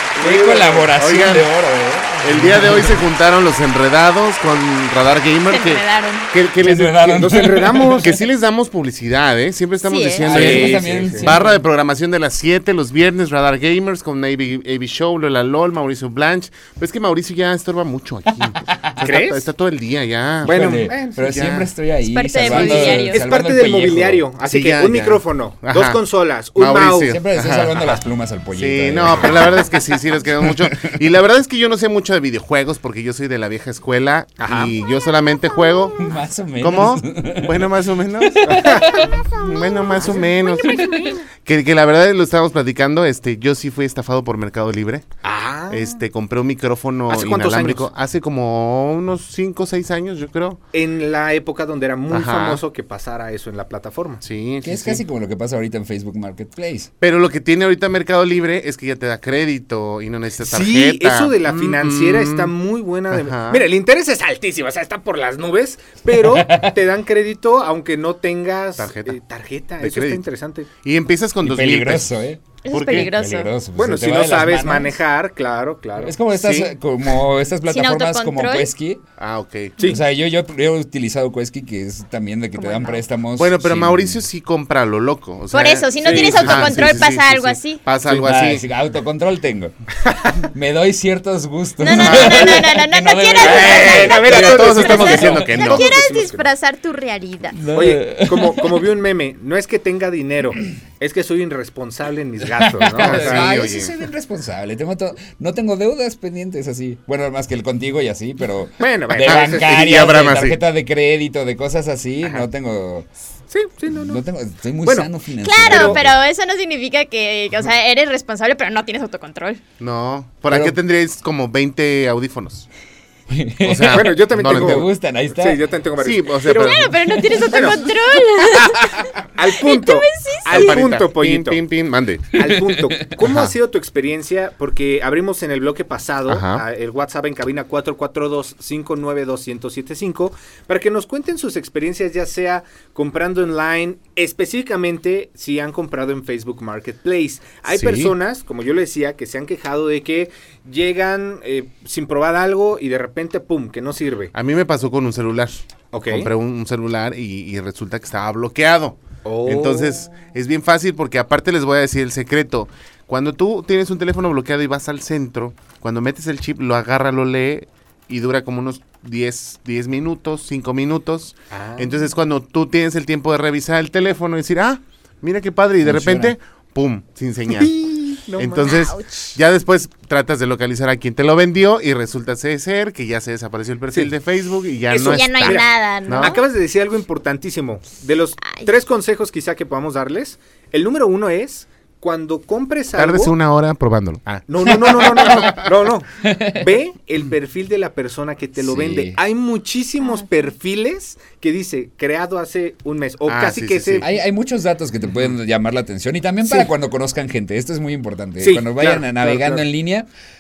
qué colaboración Oigan. de oro, eh. El día de hoy se juntaron los enredados con Radar Gamer. Se que, enredaron. que- que Se les- enredaron. que nos enredamos. Que sí les damos publicidad, ¿eh? Siempre estamos Sí, ¿eh? diciendo. Sí, eh, nosotros también siempre. Barra de programación de las 7 los viernes, Radar Gamers con AB, AB Show, Lola LOL, Mauricio Blanche. Pero es que Mauricio ya estorba mucho aquí. O sea, está- ¿Crees? Está, todo el día ya. Bueno, Híjole, bueno, pero sí, ya. siempre estoy ahí. Es parte del salvando- mobiliario. Es Es salvando parte el del pellejo. mobiliario. Así Sí, que ya, un ya. micrófono, Ajá. dos consolas, un Mauricio. mouse. Siempre le estoy salvando las plumas al pollito. Sí, eh. no, pero la verdad es que sí, sí los queremos mucho. Y la verdad es que yo no sé mucho de videojuegos porque yo soy de la vieja escuela Ajá. y yo solamente juego. Más o menos. ¿Cómo? Bueno, más o menos. bueno, más o menos. que, que la verdad lo estábamos platicando, este, yo sí fui estafado por Mercado Libre. Ah, Este, compré un micrófono ¿Hace cuántos inalámbrico años? hace como unos 5 o 6 años, yo creo. en la época donde era muy Ajá. famoso que pasara eso en la plataforma. Sí, sí, Que es sí. casi como lo que pasa ahorita en Facebook Marketplace. Pero lo que tiene ahorita Mercado Libre es que ya te da crédito y no necesitas Sí, tarjeta. eso de la financiera Mm, está muy buena. de- Ajá. Mira, el interés es altísimo, o sea, está por las nubes, pero te dan crédito aunque no tengas Tarjeta. eh, tarjeta. De Eso está crédito. interesante. Y empiezas con Y dos mil peligroso, pesos. ¿eh? Eso ¿Por es qué? peligroso. Peligroso. pues, bueno, se te si va no de las sabes manos. manejar, claro, claro. Es como estas, eh, Sí. como estas Sin plataformas como autocontrol. Quesky. Ah, ok. Sí. O sea, yo, yo, yo he utilizado Quesky, que es también de que te dan préstamos. Bueno, pero sin- Mauricio sí compra lo loco. o sea- Por eso, si no sí, tienes sí, sí. autocontrol, Ah, sí, sí, pasa sí, sí, algo sí. así. Pasa algo Ah, así. sí, autocontrol tengo. Me doy ciertos gustos. No, no, no, no, no, no, no, no, Que no debería- quieras- Mira, Mira, mira, todos todos estamos disfrazar- diciendo que no no. quieras Decimos que no. disfrazar tu realidad. No, Oye, eh, como, como vi un meme, no es que tenga dinero, es que soy irresponsable en mis gastos, ¿no? O sea, ay, oye. sí soy bien responsable. Tengo todo- no tengo deudas pendientes así. Bueno, más que el contigo y así, pero Bueno, de bueno, y bancaria, de Abraham así. tarjeta de crédito, de cosas así, no tengo, sí, sí, no, no. no tengo, estoy muy Bueno, sano financieramente. Claro, pero eso no significa que, o sea, eres responsable, pero no tienes autocontrol. No, ¿para Pero- qué tendríais como 20 audífonos? O Bueno, yo también tengo- te no lo entiendo. gustan, ahí está. pues. Sí, yo también tengo varios. Sí, o sea, pero- Claro, pero no tienes autocontrol. Al punto, al Lamparita. punto, Pim, pollito. Pim, pim, mande. Al punto. ¿Cómo Ajá. ha sido tu experiencia? Porque abrimos en el bloque pasado Ajá. a- el WhatsApp en cabina 442-592-1075 para que nos cuenten sus experiencias, ya sea comprando online, específicamente si han comprado en Facebook Marketplace. Hay Sí. personas, como yo le decía, que se han quejado de que llegan eh, sin probar algo y de repente, ¡pum!, que no sirve. A mí me pasó con un celular. Ok. Compré un, un celular y, y resulta que estaba bloqueado. Oh. Entonces, es bien fácil porque aparte les voy a decir el secreto. Cuando tú tienes un teléfono bloqueado y vas al centro, cuando metes el chip, lo agarra, lo lee y dura como unos 10, 10 minutos, 5 minutos. Ah. Entonces, cuando tú tienes el tiempo de revisar el teléfono y decir, ah, mira qué padre, y de Funciona. repente, ¡pum!, sin señal. No Entonces, ya después tratas de localizar a quien te lo vendió y resulta ser que ya se desapareció el perfil Sí. de Facebook y ya Eso no ya no hay está. nada, ¿no? ¿no? Acabas de decir algo importantísimo. De los Ay. tres consejos quizá que podamos darles, el número uno es cuando compres algo. Tárdese una hora probándolo. Ah. No, no, no, no, no, no, no, no, no. Ve el perfil de la persona que te lo Sí. vende. Hay Ah. muchísimos perfiles que dice creado hace un mes o Ah, casi sí, que sí, ese sí. Hay, hay muchos datos que te pueden llamar la atención y también para cuando conozcan gente. Esto es muy importante. Sí, cuando vayan claro, navegando claro, claro. en línea,